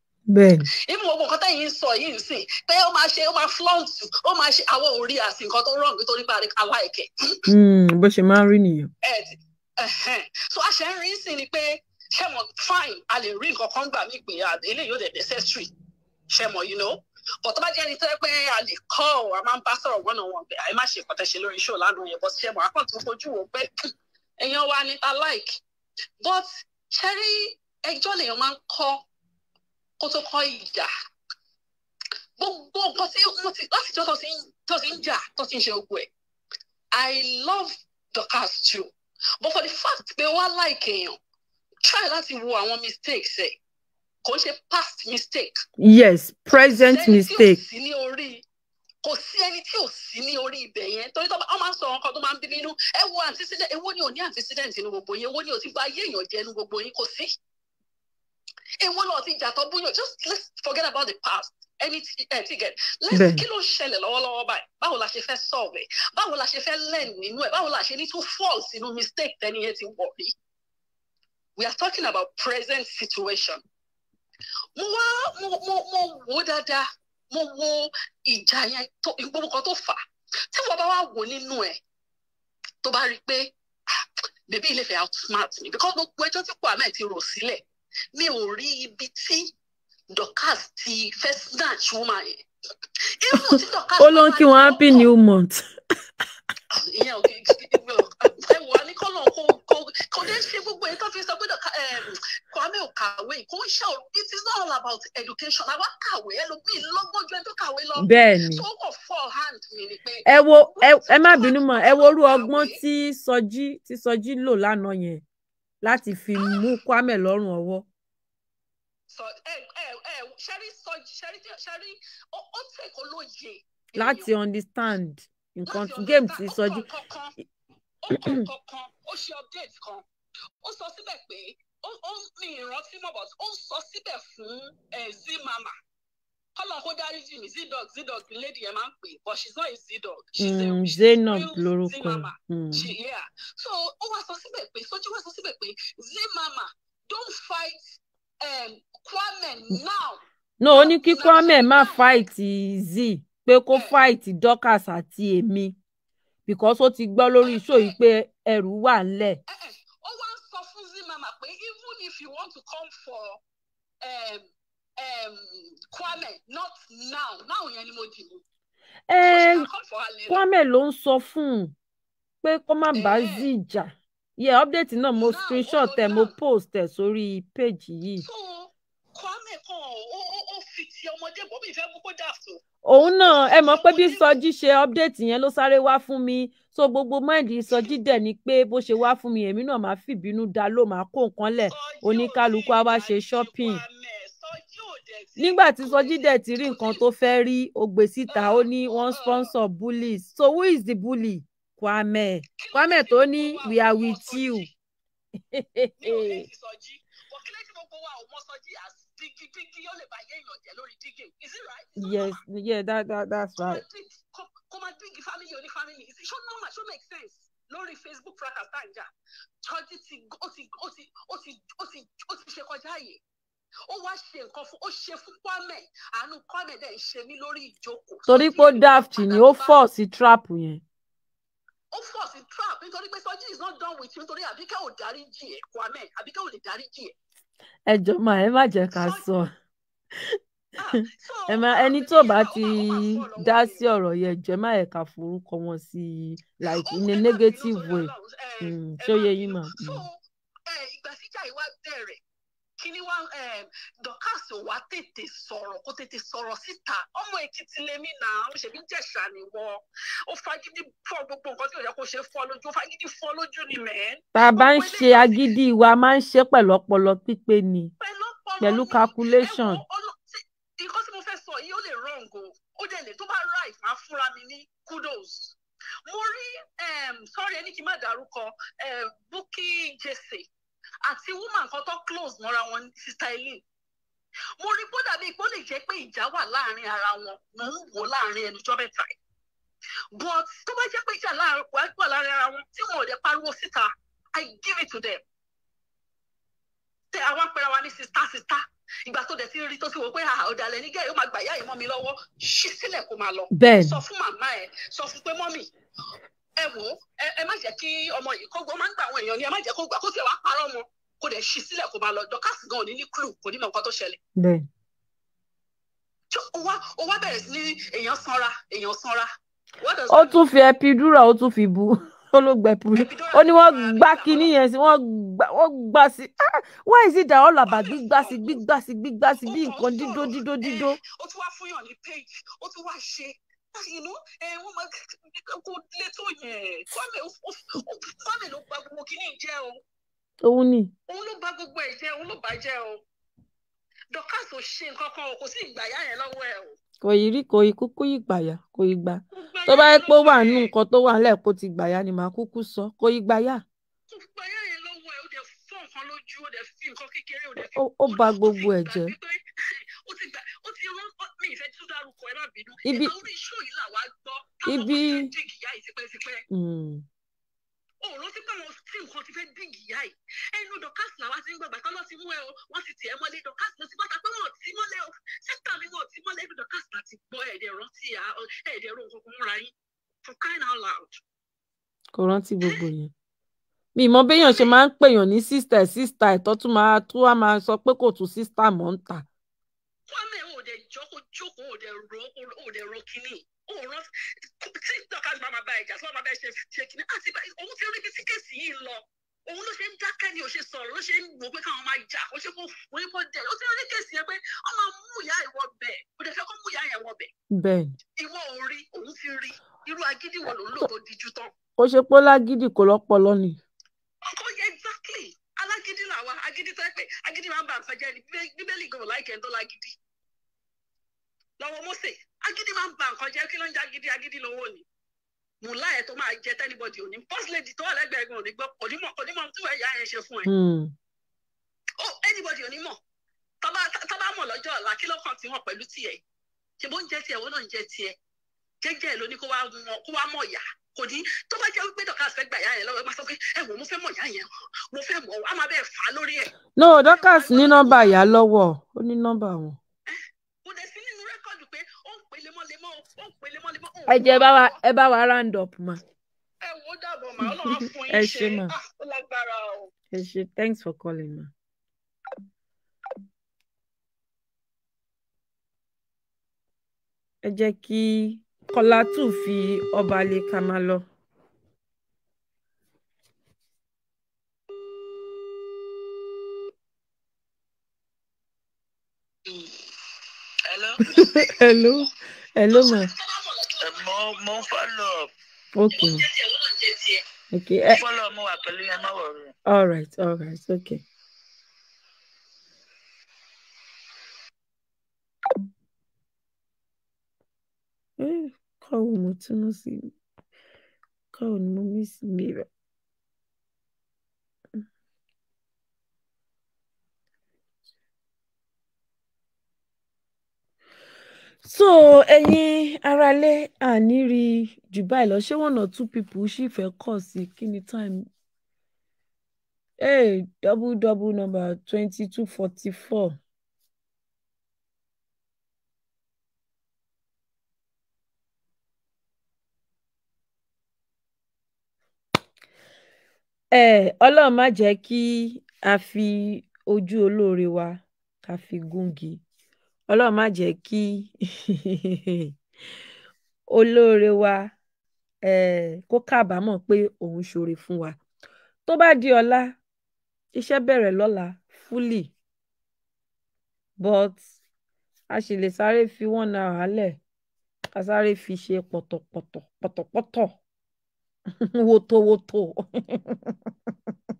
Bẹ́ẹ̀ ni. Even gbogbo nǹkan tẹ̀yìn sọ yìí sìn pé ó máa ṣe ó máa flaunt ó máa ṣe àwọn òrí àti nǹkan tó wrong nítorí pé aláìkẹ́ Mm, bó ṣe máa ń rí nìyẹn. so a ṣe ń rí sí ni pé ṣé mo fine a lè rí nǹkan kan gbà mí pé eléyìí ò dẹ̀ necessary. Mo you know but tó bá jẹ́ ẹni tó yẹ pé a lè call a máa ń bá sọ̀rọ̀ one on one pé àyè má ṣe nǹkan tẹ́ ṣe lórí show lánàá yẹn but ṣé mo àkàn tó fojú wo pé èèyàn wa ni ta like. But ṣe rí ẹjọ́ lèèyàn máa ń kọ́ kó tó kọ́ ìjà. Gbogbo nǹkan tí wọ́n ti láti jọ́ tó ti ń- jà tó ti ń ṣe gbogbo ẹ̀ I love Dorcas too. But for the fact pé wá like èèyàn try láti wo àwọn mistakes ẹ̀ kò ṣe past mistake. Yes present sẹ́ni tí ò mistake. sí ní orí kò sí ẹni tí ò sí ní orí ibẹ̀ yẹn. Torí tó bá wọ́n máa ń sọ nǹkan tó máa ń bí nínú ẹ wo antecedent èwo ni ò ní antecedent inú gbogbo yín èwo ni ò ti gba ayé èèyàn jẹ inú gbogbo yín kò sí. Èwo ti jà tó búyàn. Just let's forget about the past. Ẹni tí ẹ ti get let's kí ló ń ṣẹlẹ̀ lọ́wọ́lọ́wọ́ báyìí? Báwo la ṣe fẹ́ solve ẹ̀? Báwo la ṣe fẹ́ learn nínú ẹ̀? Báwo la ṣe ní tún fall sínú mistake tẹ́ni yẹn ti wọ̀ rí? We are talking about present situation mo wá mo mo mo wò dáadáa mo wo ìjà yẹn tó gbogbo kan tó fà á tí wọn bá wá wò nínú ẹ tó bá rí i pé ah, bèbí ilé fẹ́ outsmart mi because gbogbo ẹjọ́ tí Kwame ti rò sílẹ̀ mi ò rí ibi tí Dorcas ti fẹ́ snatch woman yẹn even tí Dorcas ó ló ń kí wọn happy new month ìyẹn ò kì í ẹ wò kó kó kó dé ṣe gbogbo èyí tó fi sọ pé em, Kwame ò kàwé kò ń ṣe ọ̀rọ̀ it is all about education. Àwa kàwé ẹlòmíì lọ́gbọ́n ju ẹni tó kàwé lọ. Bẹ́ẹ̀ ni tó kọ̀ fall hand mi ni pé ẹ wo ẹ má bínú mọ́ ẹ wo orú ọgbọ́n tí sọjí tí sọjí lò lánàá yẹn láti fi mú Kwame lọ́rùn ọwọ́. Ṣẹ́rí ṣẹ́rí ṣẹ́rí ó lóye láti understand nǹkan game understand. sọjí. ó ó ṣe update kan. Ó sọ síbẹ̀ pé ó mi ìrántí mọ̀ but ó sọ síbẹ̀ fún ẹ̀ zimama kọ́lọ̀ kó dáríjì mí. Zidog zidog lady yẹn máa ń pè. But she's not a zidog she's a Mm, Zainab zimama Mm. she yeah. So ó wá sọ síbẹ̀ pé sọjí wá sọ síbẹ̀ pé zimama don't fight um, Kwame now. No ó ní kí Kwame má fight z pé kó Eh. fight Dorcas àti èmi because ó ti gbọ́ lórí show yìí pé ẹrù wà ńlẹ̀ Eh, eh. ó wá ń sọ fún zimama pé even if you want to come for um, um, Kwame not now now yẹn ni mo dì mú later. Kwame ló ń sọ fún un pé kó má bá Eh. z jà yeah update náà mo screenshot oh, ẹ mo post ẹ sórí page yìí so Kwame kan ó ó ó fi ti ọmọdé bọ́ mi ìfẹ́ mú kó dàtò. Òun náà ẹ mọ̀ pé bí sọjí ṣe update yẹn ló sáré wá fún mi. So gbogbo máìdì sọjí dẹ̀ ni pé bó ṣe wá fún mi èmi náà máa fìbínú dá ló máa kó nǹkan lẹ̀. Oníkálukú á wá ṣe shopping. nígbà tí sọjí dẹ̀ ti rí nǹkan tó fẹ́ rí ó gbé síta ó ní wọ́n sponsor bullies. So who is the bully? Kwame. Kwame tó ní we are with you but kí lẹ́yìn tí gbogbo wa ò mọ sọjí as dígí dígí ó lè bá yé èèyàn jẹ lórí dígí is it right? Yes normal? yeah that, that, that's right. kó máa dig family oní family is it ṣó normal ṣó make sense lórí Facebook fracas tá à ń jà sọjí ti ó ti ó ti ó ti ó ti ó ti ṣe kọjá àyè ó wá ṣe nǹkan fún ó ṣe fún Kwame àánú Kwame dẹ̀ ń ṣe mí lórí ìjókòó. torí pé ó daft ni ó fall sí trap yẹn. ó fọ̀ sí trap nítorí pé sọjí is not done with you nítorí àbíkẹ́ ò dáríjì ẹ̀ Kwame àbíkẹ́ ò lè dáríjì ẹ̀. Ẹ jọ̀ọ́ mà ẹ má jẹ́ ká sọ Ah, ẹ má ẹni tó bá ti dá sí ọ̀rọ̀ yẹn jẹ́ má yẹ ká forúkọ wọn sí i like in a negative way Mm, ẹ ṣó bínú. yín mà. Mm. ẹ, ìgbà tíjà wá bẹ̀rẹ̀ kíní wá um, Dorcas ò wá tètè sọ̀rọ̀ kó tètè sọ̀rọ̀ síta. Ọmọ Èkìtì lèmi náà ó ṣèbí Jẹ̀ṣà ni wọ́n. Ó fagídí fọ́ gbogbo nǹkan tí ò yẹ kó ṣe fọ́ lójú ó fagídí fọ́ lójú ni mẹ́ẹ́ tá a bá ń ṣe agídí wa máa ń ṣe pẹ̀lú ọpọlọ pípé ni. Pẹ̀lú calculation. nǹkan tí mo fẹ́ sọ yìí ó lè wrong o. Ó dẹ̀ lè tó bá right máa fúnra mi ní kudos. Mo rí um, sorry ẹni kí n má dárúkọ um, Bukky Jesse àti woman kan tó close mọ́ra wọn sister Eileen mo rí bó dàbí pé ó lè jẹ́ pé ìjà wà láàárín ara wọn mò ń wò láàárín ẹnujọ́ mẹ́ta yìí but tó bá jẹ́ pé ìjà wà láàárín ara wọn tí wọn ò dẹ̀ pariwo síta I give it to them. Tẹ àwọn apẹ̀rẹ̀ wa ní sista sista. Ìgbà tó dẹ̀ ti rí tó ti wò pé àà ọ̀dàlẹ̀ ní gẹ́gẹ́ yóò máa gbà yá ìmọ̀ mi lọ́wọ́. Ṣí sílẹ̀ kó máa lọ. Sọ fún màmá ẹ̀ sọ fún pé mọ́mì ẹ wò ó ẹ má jẹ́ kí ọmọ yìí kó gbọ́ máa ń gbà àwọn èèyàn ni ẹ má jẹ́ kó gbà kó tiẹ̀ wá parọ́ mọ́ kó dẹ̀ ṣí sílẹ̀ kó máa lọ. Dọ́kásì gan ò ní ní clue kò ní mọ nǹkan tó ṣẹlẹ̀. ó wá bẹ̀rẹ̀ sí ní èèyàn sanra èèyàn sanra. Ó tún fi epidural ó tún fi bu ó ló gbẹ ó ní wọ́n gbá kinní yẹn sí wọ́n gbá sí ah why is it that all about gbígbá sí gbígbá sí gbígbá sí bí nǹkan dídó dídó dídó? ó tún wá fúnyàn ní page ó tún wá ṣe inú ẹ wọn máa kó lé tó yẹn. Kwame kwame ló gba gbogbo kínní jẹ́ o. Òun ni. Òun ló bà gbogbo ẹ̀ jẹ́ òun ló bà jẹ́ o. Dorcas ò ṣe nǹkan kan o kò sí ìgbàyà yẹn lọ́wọ́ ẹ̀ o. kò yí rí kò yí kúkú yí gbàyà kò yí gbà. Tó bá yẹ pé ó wà nínú nǹkan tó wà nílẹ̀ kó ti gbàyà ni màá kúkú sọ. Kò yí gbàyà gbogbo ẹ̀yà yẹn lọ́wọ́ ẹ̀ ó dẹ̀ fọ́ nǹkan lójú ó dẹ̀ fi nǹkan kékeré ó dẹ̀ fi ó ti gbogbo ẹ̀ jẹ́ ó ti gbà ó ti rán ó- mi ìfẹ́ tún dárúkọ ẹ má bínú. Ibi- orí iṣu yìí làwa gbọ́. Táwọn ibi kan ti fẹ́ yìí tipẹ́tipẹ́. Pé àwọn tí nǹkan ti fẹ́ dìgì yá yìí. Ẹnu dọ̀kásì làwa ti ń gbàgbà lọ́ ti mú ẹ o wọ́n ti tì ẹ́ mọ́lé. Dọ̀kásì ló ti bọ́ta pé wọ́n tí mọ́lé o. Sẹ́tà mi wọ́n tí mọ́lé. Ẹnu dọ̀kásì láti gbọ́ ẹ̀ẹ́dẹ̀ rántí ẹ̀ẹ́dẹ̀ ro nǹkan kan múra yín. For crying out loud. kò rántí gbogbo yẹn. Mi mọ béèyàn ṣe máa ń pèèyàn ní sísítà sísítà ẹ tó tún máa tó wá máa sọ pé kò tún sísítà mọ́ ń tà Kwame ò dẹ̀ jókòó jókòó ò dẹ̀ ro ò dẹ̀ ro kínní. Ò rántí tí dọ̀kásì máa máa bá ẹ̀jà tí wọ́n máa bá ẹ ṣe ṣe kínní. Àti òun ti rí bí tí kéèsì yìí lọ. Òun ló ṣe ń dákẹ́ ni ò ṣe sọ̀rọ̀ ló ṣe ń wò pé káwọn máa jà ó ṣe kó fún ipò dẹ̀. Ó ti rí kéèsì yẹn pé wọ́n máa mú ìyá ìwọ bẹ̀. Kò dẹ̀ fẹ́ kó mú ìyá yẹn wọ bẹ̀. Bẹ́ẹ̀ ìwọ ò rí òun ti rí. Irú agídí wo ló ń lò tó dijú tán. ó ṣe pé lágídí kò lọ́pọlọ ni. Ọkọ yẹ exactly. Alágídí làwa. Agídí tó yẹ pé agídí máa ń ba nǹkan jẹ́ ni. Bíbé- bíbélì gan láìkẹ́ tó lágídí. Lọ́wọ́ Mósè. Agídí máa ń ba nǹkan jẹ́ kí ló ń jẹ́ agídí? Agídí lọ́wọ́ ni. mùlá ẹ̀ tó máa jẹ tẹ́nibọ̀dì òní first lady tó wà lẹ́gbẹ̀ẹ́ gan òní gbọ́. Onímọ̀ onímọ̀ tí wọ́n ẹ̀yà yẹn ṣe fún ẹ. Hmm, ó anybody onímọ̀ tọ́ba mọ̀. Lọ́jọ́ ọ̀la kí ló kàn tí wọ́n pẹ̀lú tiẹ̀? Ṣe bó ń jẹ́ tiẹ̀ wọ́n náà ń jẹ́ tiẹ̀? Jẹ́jẹ́ ló ní kó wá mọ̀ yá kò ní tó bá jẹ́ wípé dọ̀kà fẹ́ gbà yá yẹn lọ́wọ́ ẹ máa sọ pé ẹ wò mo fẹ́ mọ̀ yá yẹn. Mo fẹ́ mọ̀ á máa bẹ́ẹ̀ fà á lórí ẹ̀. No dorcas ní nọ́mbà ìyá lọ́wọ́. Ó ní nọ́mbà wọn. kò dẹ̀ sí nínú rẹ́kọ̀dù pé ó ń pè lemọ́lemọ́ ó ń pè lemọ́lemọ́ ó ń ẹ jẹ́ bá wa ẹ bá wa round up ma ẹ ó dàbọ̀ màá á fún yín ṣe. Ah, ó lágbára o. ẹ ṣe thanks for calling ma. ẹ jẹ́ kí kọ́lá tù fi ọba lè ká máa lọ. Hello? hello ma mo ń follow up. okay Mo ẹ follow mo wọ̀rọ̀. all right all right okay. Eh, káwo mo túmọ̀ sí káwo ni mo mí. So ẹ̀yin aráalé àní rí jù báyìí lọ. Ṣé one or two people sì fẹ́ kọ̀ sí? Kí ni time? Hey, double double number twenty two forty four. ọlọ́run má jẹ́ kí a fi ojú olóore wa ká fi gúngi ọlọ́run má jẹ́ kí olóore wa kó kábàámọ̀ pé òun ṣoore fún wa. Tó bá di ọ̀la iṣẹ́ bẹ̀rẹ̀ lọ́la fully but a sì lè sáré fi one hour lẹ̀ ká sáré fi ṣe pọ̀tọ̀pọ̀tọ̀ pọ̀tọ̀pọ̀tọ̀. Wotowoto.